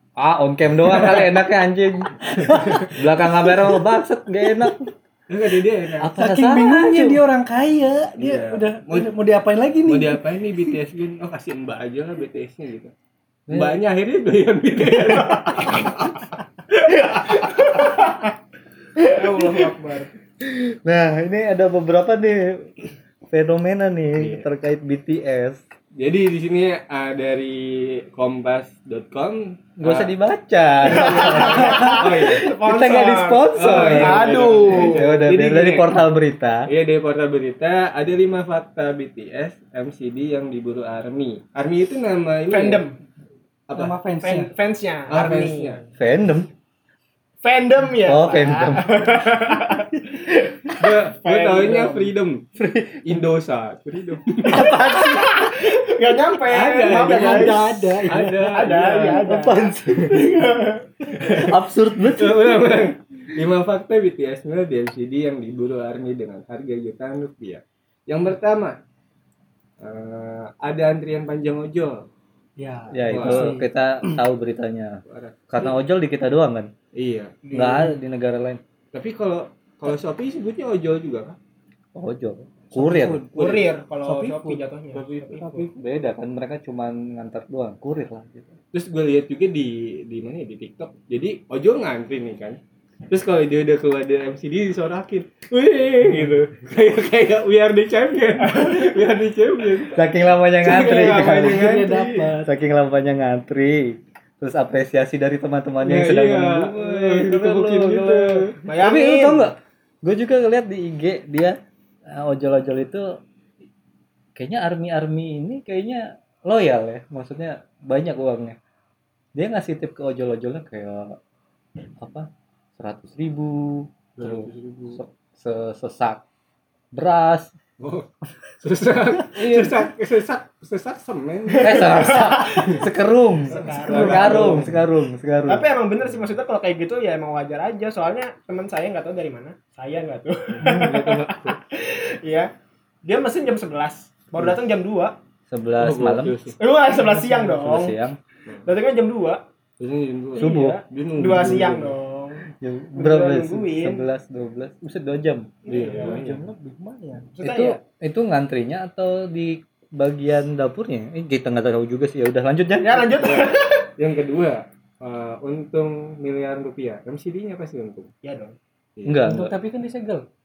Ah, on cam doang kali enaknya anjing. Belakang kamera lo bakset, gak enak. Enggak, dia, dia enak. Apa saking salah bingungnya tuh? dia orang kaya dia Iya. udah Mau- udah- mau diapain lagi Mau nih diapain nih BTS gini? Oh, kasih mbak aja lah BTS-nya gitu. Iya. Mbaknya akhirnya doyan BTS. ya Allah Akbar Nah, ini ada beberapa nih fenomena nih Iya. terkait BTS. Jadi di sini ah, dari kompas.com Gak usah ah, dibaca. Oh iya. Kita gak di sponsor. Oh, iya. Aduh. Iya. Ya udah Jadi dari, dari gini. portal berita. Iya dari portal berita ada lima fakta BTS MCD yang diburu ARMY. ARMY itu nama ini ya? fandom apa? sama fansnya Fan- fansnya Ah, Army. fansnya. Fandom. fandom ya Oh, Pak. fandom. Gue gue taunya Freedom. Freedom. Indosat. Freedom. nggak nyampe Ada, Maaf ya, ada, guys. ada ada ya. ada iya. ada ya ada Apaan sih? Absurd banget. Eh, ulang, ulang. Lima fakta BTS meal di MCD yang diburu ARMY dengan harga jutaan rupiah. Yang pertama, eh, ada antrian panjang ojol. ya, Ya itu Wah. kita tahu beritanya. Parah. Karena ojol di kita doang kan. Iya. Enggak ada di negara lain. Tapi kalau kalau Shopee sebutnya ojol juga kan? Ojol. Kurir. Food. Iya. kurir kalau Shopee Shopee food. jatuhnya Shopee food. Shopee food. beda kan mereka cuma ngantar doang kurir lah gitu. Terus gue lihat juga di di mana ya di TikTok. Jadi ojol ngantri nih kan. Terus kalau dia udah keluar dari MCD disorakin, wih gitu, kayak kayak we are the champion, we are the champion. saking lamanya ngantri Saking lamanya kan. akhirnya Ganti. dapat saking lamanya ngantri terus apresiasi dari teman-temannya yang sedang iya, menunggu. wih, Keren ditepukin lu, gitu. keren. tapi lu tau nggak gue juga ngeliat di IG dia eh, ojol-ojol itu kayaknya army-army ini kayaknya loyal ya maksudnya banyak uangnya dia ngasih tip ke ojol-ojolnya kayak apa seratus ribu terus se- sesak beras Oh, sesak, Iya. sesak, sesak, sesak semen. Eh, sesak. Sekerung. Sekarung, Sekarung. sekarung, sekarung. Tapi emang bener sih maksudnya kalau kayak gitu ya emang wajar aja. Soalnya teman saya nggak tahu dari mana. Saya nggak tahu. Iya. Dia mesin jam 11. Baru datang jam 2. Sebelas malam. Wah, 11 siang Hmm. Sebelas dong. siang. Datangnya jam 2. Subuh. Hmm. Iya. 2 siang dong. Jam berapa? nungguin. Sebelas, dua belas. Buset dua jam. Iya. jam lebih lumayan Maksudnya itu ya, itu ngantrinya atau di bagian dapurnya? Eh, kita nggak tahu juga sih. Ya udah lanjut ya. ya lanjut. Nah, Yang kedua, eh, untung miliaran rupiah. MCD-nya pasti untung. Iya dong. Enggak. enggak. Untuk tapi kan disegel